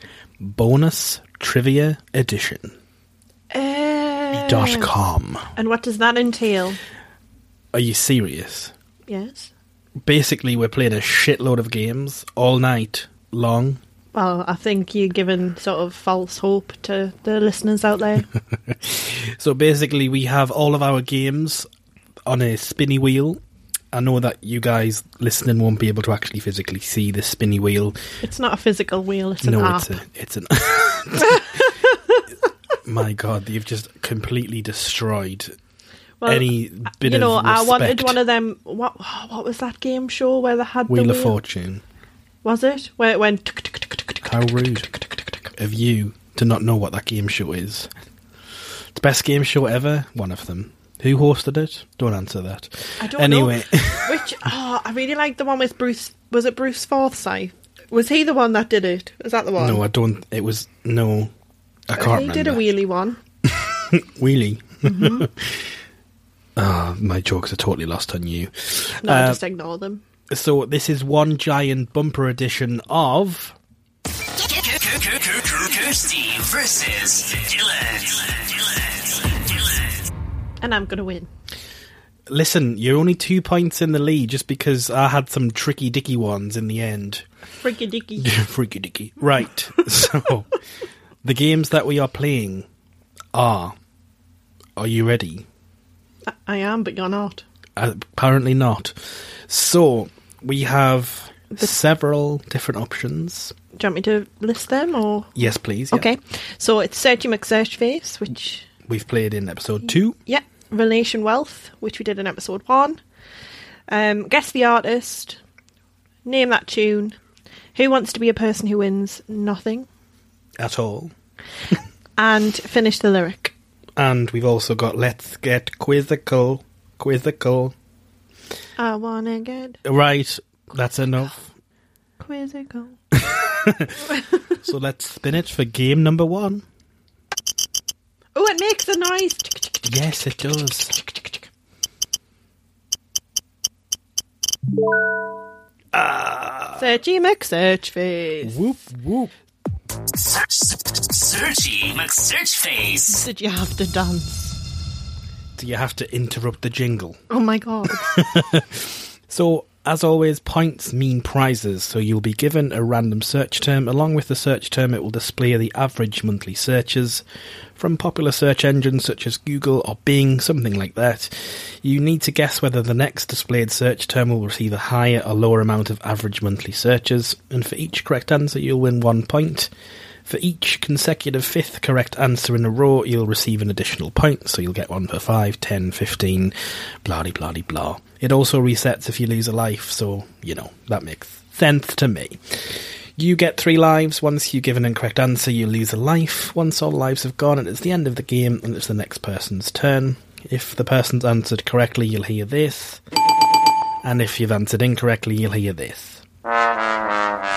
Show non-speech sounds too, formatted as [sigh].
Bonus Trivia Edition. Uh, Dot com. and what does that entail? Are you serious? Yes. Basically, we're playing a shitload of games all night long. Well, I think you're giving sort of false hope to the listeners out [laughs] there. So basically, we have all of our games on a spinny wheel. I know that you guys listening won't be able to actually physically see the spinny wheel. it's not a physical wheel; it's an no, app. it's a, it's an. [laughs] My God, you've just completely destroyed well, uh, any bit you know, of I wanted respect. one of them. What what was that game show where they had Wheel the of Fortune. Was it where it went? How rude of you to not know what that game show is. The best game show ever, one of them. Who hosted it? Don't answer that. I don't anyway, [laughs] know. Which oh, I really liked the one with Bruce. Was it Bruce Forsyth? Was he the one that did it? Was that the one? no, I don't. It was no. I can't he remember. did a Mm-hmm. wheelie one. wheelie. [laughs] Ah, my jokes are totally lost on you. No, Uh, just ignore them. So this is one giant bumper edition of Kirsty versus Dylan. And I'm gonna win. Listen, you're only two points in the lead just because I had some tricky dicky ones in the end. Freaky dicky. [laughs] Freaky dicky. Right. so [laughs] the games that we are playing are Are you ready? I- I am, but you're not. Apparently not. So we have several different options. Do you want me to list them or? Yes, please. yeah. Okay. So it's Searchy McSearch Face, which We've played in episode two. yeah, Relation Wealth, which we did in episode one. Um, guess the artist. Name that tune. Who wants to be a person who wins nothing? At all. And finish the lyric. And we've also got Let's Get Quizzical. Quizzical. I wanna get Right. That's enough. quizzical. So let's spin it for game number one. Oh, it makes a noise. Yes, it does. Searchy McSearch Face. Whoop whoop. Searchy McSearch Face. Did you have to dance? Do you have to interrupt the jingle? Oh my god. So, as always, points mean prizes, so you'll be given a random search term. Along with the search term, it will display the average monthly searches from popular search engines such as Google or Bing, something like that. You need to guess whether the next displayed search term will receive a higher or lower amount of average monthly searches, and for each correct answer, you'll win one point. For each consecutive fifth correct answer in a row, you'll receive an additional point, so you'll get one for 5, 10, 15, blah de blah de blah. It also resets if you lose a life, so, you know, that makes sense to me. You get three lives. Once you give an incorrect answer, you lose a life. Once all lives have gone, and it's the end of the game, and it's the next person's turn. If the person's answered correctly, you'll hear this. And if you've answered incorrectly, you'll hear this.